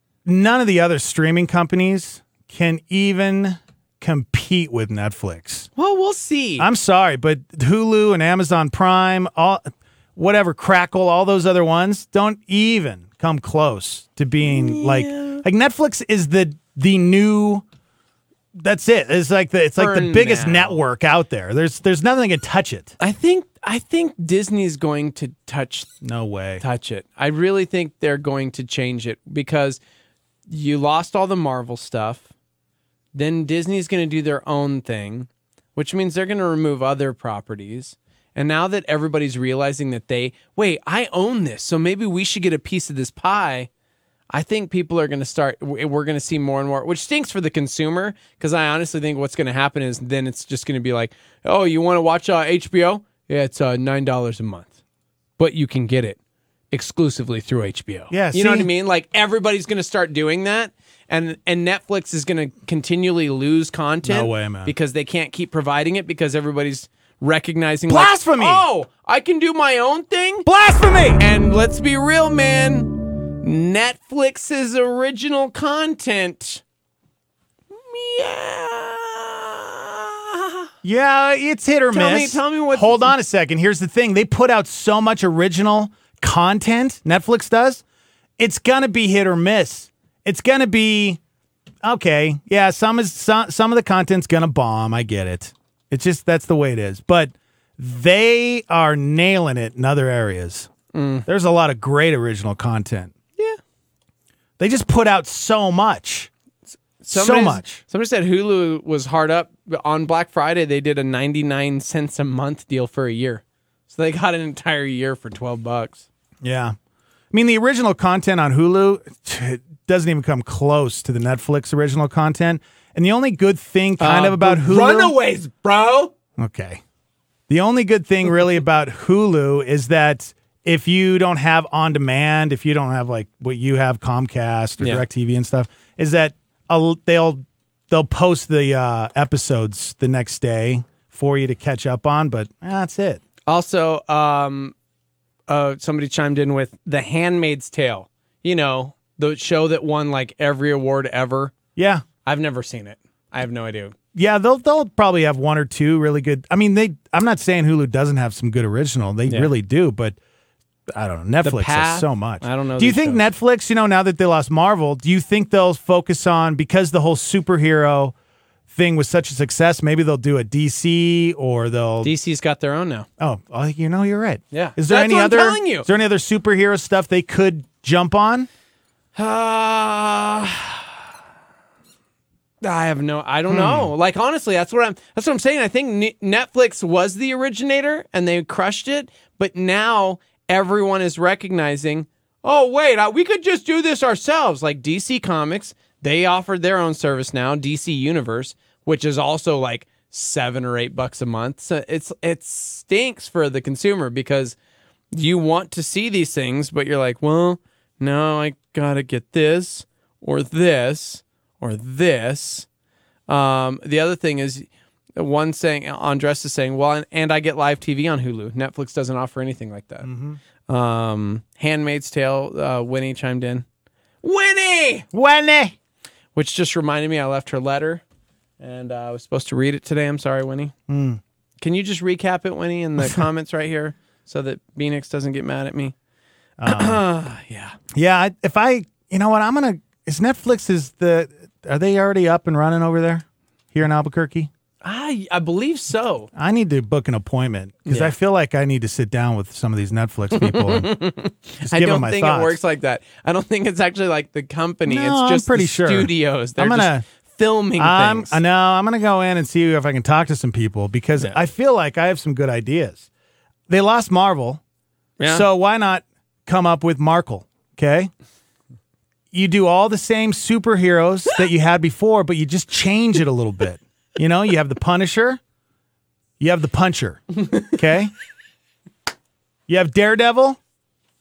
none of the other streaming companies can even compete with Netflix. Well, we'll see. I'm sorry, but Hulu and Amazon Prime, all whatever Crackle, all those other ones don't even come close to being like like Netflix is the the new that's it. It's like the it's like For the biggest now. network out there. There's there's nothing that can touch it. I think I think Disney's going to touch no way touch it. I really think they're going to change it because you lost all the Marvel stuff. Then Disney's going to do their own thing, which means they're going to remove other properties. And now that everybody's realizing that they wait, I own this, so maybe we should get a piece of this pie. I think people are going to start. w- We're going to see more and more, which stinks for the consumer because I honestly think what's going to happen is then it's just going to be like, oh, you want to watch uh, HBO? Yeah, it's uh, nine dollars a month, but you can get it exclusively through HBO. Yeah, you know what I see? mean. Like everybody's going to start doing that, and and Netflix is going to continually lose content. No way, man. Because they can't keep providing it because everybody's recognizing like, Blasphemy! oh, I can do my own thing. Blasphemy! And let's be real, man. Netflix's original content. Yeah. Yeah, it's hit or Tell me- miss. tell me what- Hold on a second. Here's the thing: they put out so much original content. Netflix does. It's gonna be hit or miss. It's gonna be okay. Yeah, some is some, some of the content's gonna bomb. I get it. It's just that's the way it is. But they are nailing it in other areas. Mm. There's a lot of great original content. Yeah. They just put out so much. so Somebody's- much. Somebody said Hulu was hard up but on Black Friday. They did a 99 cents a month deal for a year, so they got an entire year for 12 bucks. Yeah. I mean, the original content on Hulu it doesn't even come close to the Netflix original content. And the only good thing kind Uh, of about the Hulu. Runaways, Um, bro. Okay. The only good thing really about Hulu is that if you don't have on demand, if you don't have like what you have Comcast or Yeah. DirecTV and stuff, is that uh, they'll they'll post the uh, episodes the next day for you to catch up on, but that's it. Also, um, uh, somebody chimed in with The Handmaid's Tale. You know, the show that won like every award ever. Yeah. I've never seen it. I have no idea. Yeah, they'll they'll probably have one or two really good. I mean, they. I'm not saying Hulu doesn't have some good original. They Yeah. really do, but I don't know. The Netflix Path? has so much. I don't know Do you these think Netflix? You know, now that they lost Marvel, do you think they'll focus on because the whole superhero thing was such a success? Maybe they'll do a DC or they'll. DC's got their own now. oh, oh, you know, you're right. Yeah. Is there That's any what I'm other? telling you. Is there any other superhero stuff they could jump on? Uh, I have no. I don't know. Like honestly, that's what I'm. That's what I'm saying. I think Ne- Netflix was the originator, and they crushed it. But now everyone is recognizing. Oh wait, I, we could just do this ourselves. Like DC Comics, they offered their own service now, DC Universe, which is also like seven or eight bucks a month. So it's it stinks for the consumer because you want to see these things, but you're like, well, no, I gotta get this or this or this. Um, the other thing is, one saying Andres is saying, well, and, and I get live TV on Hulu. Netflix doesn't offer anything like that. Um, Handmaid's Tale. Uh, Winnie chimed in. Winnie, Winnie, which just reminded me, I left her letter, and uh, I was supposed to read it today. I'm sorry, Winnie. Hmm. Can you just recap it, Winnie, in the comments right here so that Phoenix doesn't get mad at me? yeah. Yeah. I- If I, you know what, I'm gonna. Is Netflix is the? Are they already up and running over there here in Albuquerque? I I believe so. I need to book an appointment because Yeah. I feel like I need to sit down with some of these Netflix people. and just I give don't them my think thoughts. it works like that. I don't think it's actually like the company. No, it's I'm just pretty the sure. studios. They're I'm gonna- just filming I'm, things. I know. I'm gonna go in and see if I can talk to some people because I feel like I have some good ideas. They lost Marvel, Yeah. so why not come up with Markle? Okay. You do all the same superheroes that you had before, but you just change it a little bit. You know, you have the Punisher, you have the Puncher. Okay. You have Daredevil.